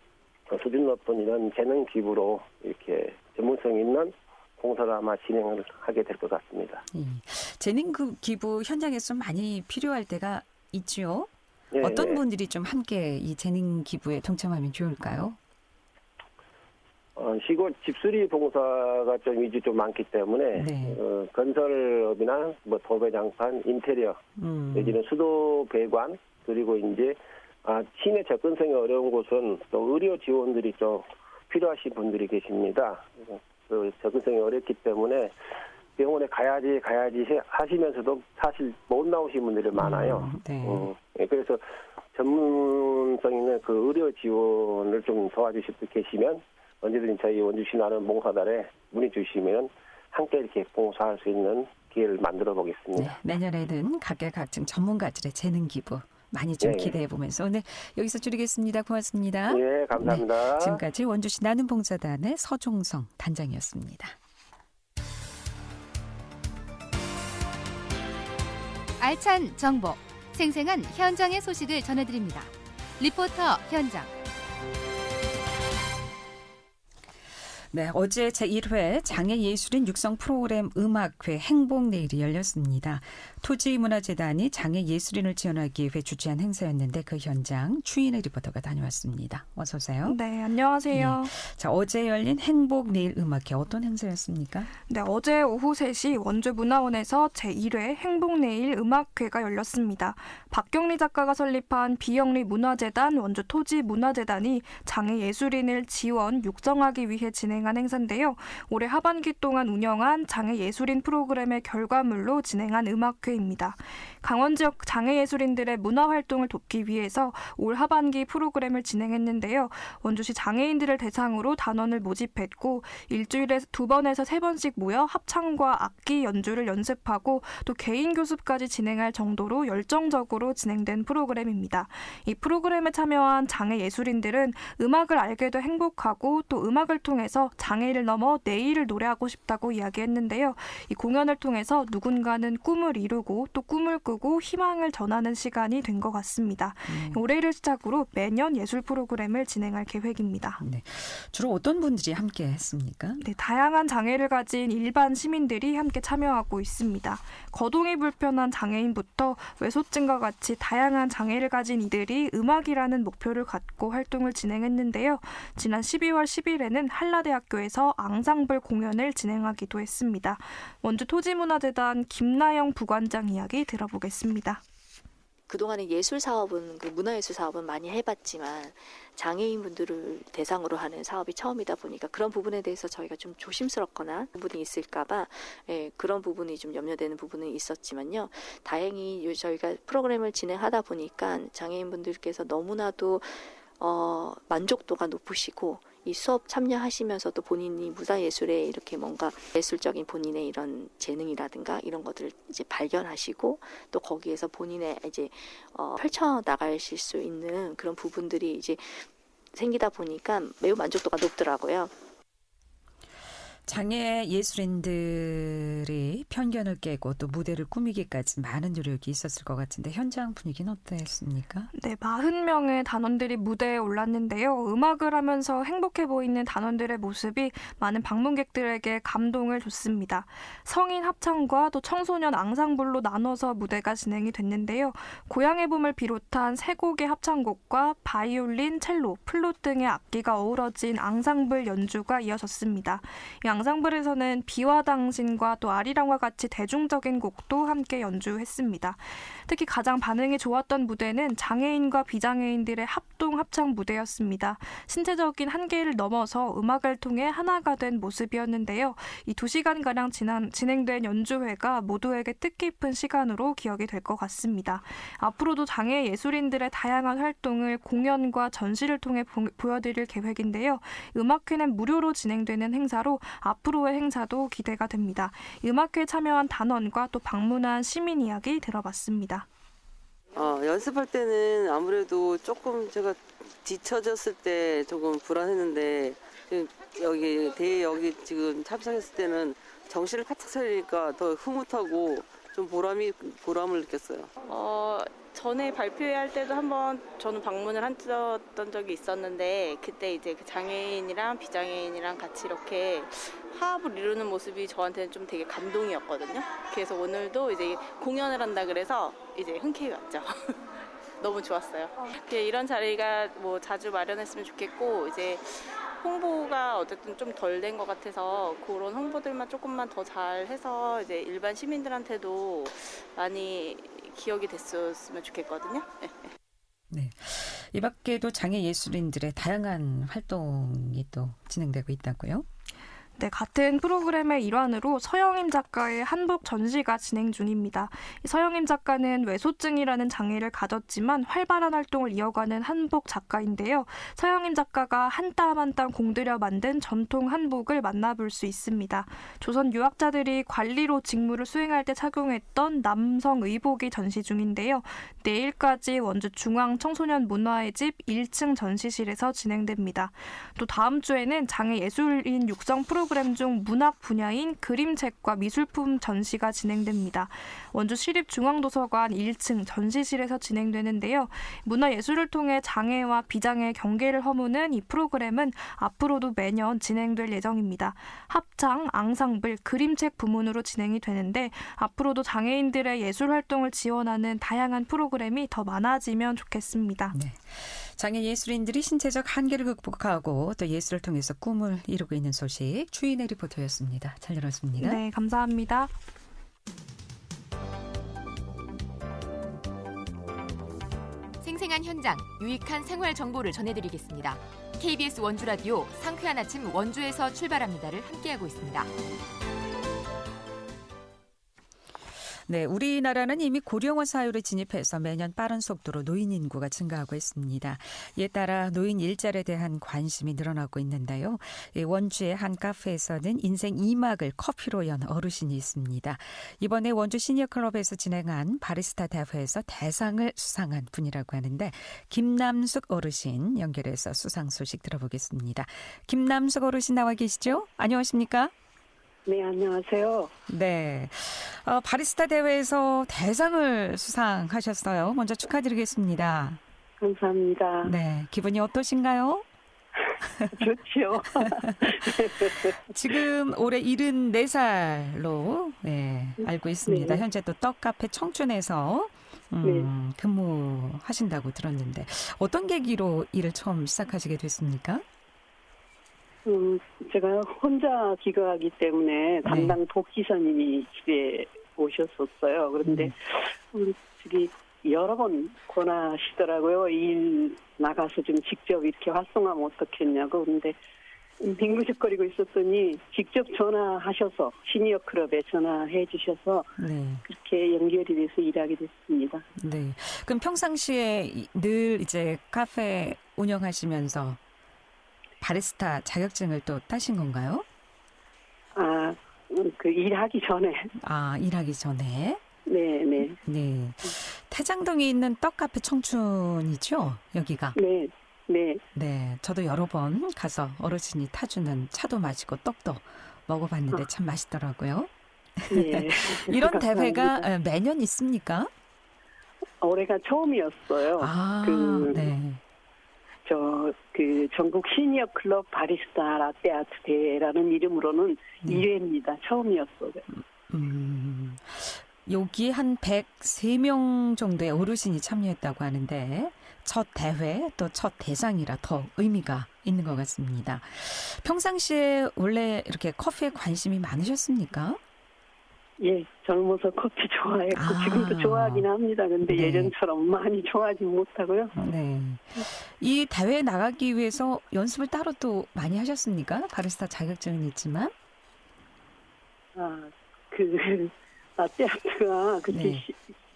수준 높은 이런 재능 기부로 이렇게 전문성 있는 봉사를 아마 진행을 하게 될 것 같습니다. 예. 재능 그 기부 현장에서 좀 많이 필요할 때가 있지요. 예, 어떤 예. 분들이 좀 함께 이 재능 기부에 동참하면 좋을까요? 어, 시골 집수리 봉사가 좀 위주 좀 많기 때문에 네. 어, 건설업이나 뭐 도배 장판, 인테리어 음. 내지는 수도 배관 그리고 이제 아, 시내 접근성이 어려운 곳은 또 의료 지원들이 좀 필요하신 분들이 계십니다. 그 접근성이 어렵기 때문에 병원에 가야지 가야지 해- 하시면서도 사실 못 나오신 분들이 많아요. 음, 네. 어, 예, 그래서 전문성 있는 그 의료 지원을 좀 도와주실 분 계시면 언제든지 저희 원주시 나는 봉사단에 문의 주시면 함께 이렇게 봉사할 수 있는 기회를 만들어 네, 보겠습니다. 내년에는 각계각층 전문가들의 재능 기부 많이 좀 네. 기대해 보면서 오늘 여기서 줄이겠습니다. 고맙습니다. 예, 감사합니다. 지금까지 원주시 나눔 봉사단의 서종성 단장이었습니다. 알찬 정보, 생생한 현장의 소식을 전해드립니다. 리포터 현장. 네, 어제 제1회 장애예술인 육성 프로그램 음악회 행복내일이 열렸습니다. 토지문화재단이 장애예술인을 지원하기 위해 주최한 행사였는데 그 현장 추인의 리포터가 다녀왔습니다. 어서 오세요. 네, 안녕하세요. 자, 어제 열린 행복내일 음악회 어떤 행사였습니까? 네, 어제 오후 3시 원주문화원에서 제1회 행복내일 음악회가 열렸습니다. 박경리 작가가 설립한 비영리 문화재단 원주 토지문화재단이 장애예술인을 지원, 육성하기 위해 진행 한 행사인데요. 올해 하반기 동안 운영한 장애예술인 프로그램의 결과물로 진행한 음악회입니다. 강원 지역 장애예술인들의 문화활동을 돕기 위해서 올 하반기 프로그램을 진행했는데요. 원주시 장애인들을 대상으로 단원을 모집했고 일주일에 두 번에서 세 번씩 모여 합창과 악기 연주를 연습하고 또 개인 교습까지 진행할 정도로 열정적으로 진행된 프로그램입니다. 이 프로그램에 참여한 장애 예술인들은 음악을 알게 돼 행복하고 또 음악을 통해서 장애를 넘어 내일을 노래하고 싶다고 이야기했는데요. 이 공연을 통해서 누군가는 꿈을 이루고 또 꿈을 꾸고 희망을 전하는 시간이 된 것 같습니다. 음. 올해를 시작으로 매년 예술 프로그램을 진행할 계획입니다. 네. 주로 어떤 분들이 함께 했습니까? 네, 다양한 장애를 가진 일반 시민들이 함께 참여하고 있습니다. 거동이 불편한 장애인부터 외소증과 같이 다양한 장애를 가진 이들이 음악이라는 목표를 갖고 활동을 진행했는데요. 지난 12월 10일에는 한라대 학교에서 앙상블 공연을 진행하기도 했습니다. 원주 토지문화재단 김나영 부관장 이야기 들어보겠습니다. 그동안에 예술 사업은 그 문화예술 사업은 많이 해봤지만 장애인 분들을 대상으로 하는 사업이 처음이다 보니까 그런 부분에 대해서 저희가 좀 조심스럽거나 부분이 있을까봐 예, 그런 부분이 좀 염려되는 부분은 있었지만요. 다행히 요- 저희가 프로그램을 진행하다 보니까 장애인 분들께서 너무나도 어, 만족도가 높으시고 이 수업 참여하시면서도 본인이 문화예술에 이렇게 뭔가 예술적인 본인의 이런 재능이라든가 이런 것들을 이제 발견하시고 또 거기에서 본인의 이제 어, 펼쳐 나가실 수 있는 그런 부분들이 이제 생기다 보니까 매우 만족도가 높더라고요. 장애 예술인들이 편견을 깨고 또 무대를 꾸미기까지 많은 노력이 있었을 것 같은데 현장 분위기는 어땠습니까? 네, 40명의 단원들이 무대에 올랐는데요. 음악을 하면서 행복해 보이는 단원들의 모습이 많은 방문객들에게 감동을 줬습니다. 성인 합창과 또 청소년 앙상블로 나눠서 무대가 진행이 됐는데요. 고향의 봄을 비롯한 세 곡의 합창곡과 바이올린, 첼로, 플룻 등의 악기가 어우러진 앙상블 연주가 이어졌습니다. 이 앙상블에서는 비와 당신과 또 아리랑과 같이 대중적인 곡도 함께 연주했습니다. 특히 가장 반응이 좋았던 무대는 장애인과 비장애인들의 합동 합창 무대였습니다. 신체적인 한계를 넘어서 음악을 통해 하나가 된 모습이었는데요. 이 두 시간가량 지난, 진행된 연주회가 모두에게 뜻깊은 시간으로 기억이 될 것 같습니다. 앞으로도 장애 예술인들의 다양한 활동을 공연과 전시를 통해 보, 보여드릴 계획인데요. 음악회는 무료로 진행되는 행사로 앞으로의 행사도 기대가 됩니다. 음악회에 참여한 단원과 또 방문한 시민 이야기 들어봤습니다. 어, 연습할 때는 아무래도 조금 제가 뒤처졌을 때 조금 불안했는데 여기 대회 여기 지금 참석했을 때는 정신을 바짝 차리니까 더 흐뭇하고 좀 보람이 보람을 느꼈어요. 어, 전에 발표회할 때도 한번 저는 방문을 했던 적이 있었는데 그때 이제 그 장애인이랑 비장애인이랑 같이 이렇게 화합을 이루는 모습이 저한테는 좀 되게 감동이었거든요. 그래서 오늘도 이제 공연을 한다 그래서 이제 흔쾌히 왔죠. 너무 좋았어요. 이렇게 이런 자리가 뭐 자주 마련했으면 좋겠고 이제 홍보가 어쨌든 좀 덜 된 것 같아서 그런 홍보들만 조금만 더 잘 해서 이제 일반 시민들한테도 많이 기억이 됐었으면 좋겠거든요. 네. 네. 이 밖에도 장애 예술인들의 다양한 활동이 또 진행되고 있다고요? 네, 같은 프로그램의 일환으로 서영임 작가의 한복 전시가 진행 중입니다. 이 서영임 작가는 외소증이라는 장애를 가졌지만 활발한 활동을 이어가는 한복 작가인데요. 서영임 작가가 한 땀 한 땀 공들여 만든 전통 한복을 만나볼 수 있습니다. 조선 유학자들이 관리로 직무를 수행할 때 착용했던 남성 의복이 전시 중인데요. 내일까지 원주 중앙 청소년 문화의 집 1층 전시실에서 진행됩니다. 또 다음 주에는 장애 예술인 육성 프로그램 프로그램 중 문학 분야인 그림책과 미술품 전시가 진행됩니다. 원주 시립중앙도서관 1층 전시실에서 진행되는데요. 문화예술을 통해 장애와 비장애 경계를 허무는 이 프로그램은 앞으로도 매년 진행될 예정입니다. 합창, 앙상블, 그림책 부문으로 진행이 되는데 앞으로도 장애인들의 예술 활동을 지원하는 다양한 프로그램이 더 많아지면 좋겠습니다. 네. 장애 예술인들이 신체적 한계를 극복하고 또 예술을 통해서 꿈을 이루고 있는 소식 추인의 리포터였습니다. 잘 들었습니다. 네, 감사합니다. 생생한 현장, 유익한 생활 정보를 전해드리겠습니다. KBS 원주 라디오 상쾌한 아침 원주에서 출발합니다를 함께하고 있습니다. 네, 우리나라는 이미 고령화 사회로 진입해서 매년 빠른 속도로 노인 인구가 증가하고 있습니다. 이에 따라 노인 일자리에 대한 관심이 늘어나고 있는데요. 원주의 한 카페에서는 인생 2막을 커피로 연 어르신이 있습니다. 이번에 원주 시니어 클럽에서 진행한 바리스타 대회에서 대상을 수상한 분이라고 하는데 김남숙 어르신 연결해서 수상 소식 들어보겠습니다. 김남숙 어르신 나와 계시죠? 안녕하십니까? 네, 안녕하세요. 네. 어, 바리스타 대회에서 대상을 수상하셨어요. 먼저 축하드리겠습니다. 감사합니다. 네. 기분이 어떠신가요? 좋죠. 지금 올해 74살로 네, 알고 있습니다. 네. 현재 또 떡카페 청춘에서 음, 네. 근무하신다고 들었는데 어떤 계기로 일을 처음 시작하시게 됐습니까? 음, 제가 혼자 귀가하기 때문에 담당 복지사님이 집에 오셨었어요. 그런데 우리 저기 여러 번 권하시더라고요. 일 나가서 좀 직접 이렇게 활동하면 어떻겠냐고. 근데 빙구적거리고 있었더니 직접 전화하셔서 시니어 클럽에 전화해 주셔서 네. 그렇게 연결이 돼서 일하게 됐습니다. 네. 그럼 평상시에 이- 늘 이제 카페 운영하시면서 바리스타 자격증을 또 따신 건가요? 아, 음, 그 일하기 전에. 아, 일하기 전에. 네, 네. 네. 태장동에 있는 떡카페 청춘이죠? 여기가. 네, 네. 네. 저도 여러 번 가서 어르신이 타주는 차도 마시고 떡도 먹어봤는데 참 맛있더라고요. 네. 이런 대회가 매년 있습니까? 올해가 처음이었어요. 아, 그- 네. 저, 그, 전국 시니어 클럽 바리스타 라떼 아트 대회라는 이름으로는 네. 1회입니다. 처음이었어요. 음, 여기 한 103명 정도의 어르신이 참여했다고 하는데 첫 대회 또 첫 대상이라 더 의미가 있는 것 같습니다. 평상시에 원래 이렇게 커피에 관심이 많으셨습니까? 예, 젊어서 커피 좋아했고, 아. 지금도 좋아하긴 합니다. 근데 네. 예전처럼 많이 좋아하지 못하고요. 네. 이 대회에 나가기 위해서 연습을 따로 또 많이 하셨습니까? 바리스타 자격증은 있지만. 아, 그, 라떼 아트가 그렇게, 네. 시-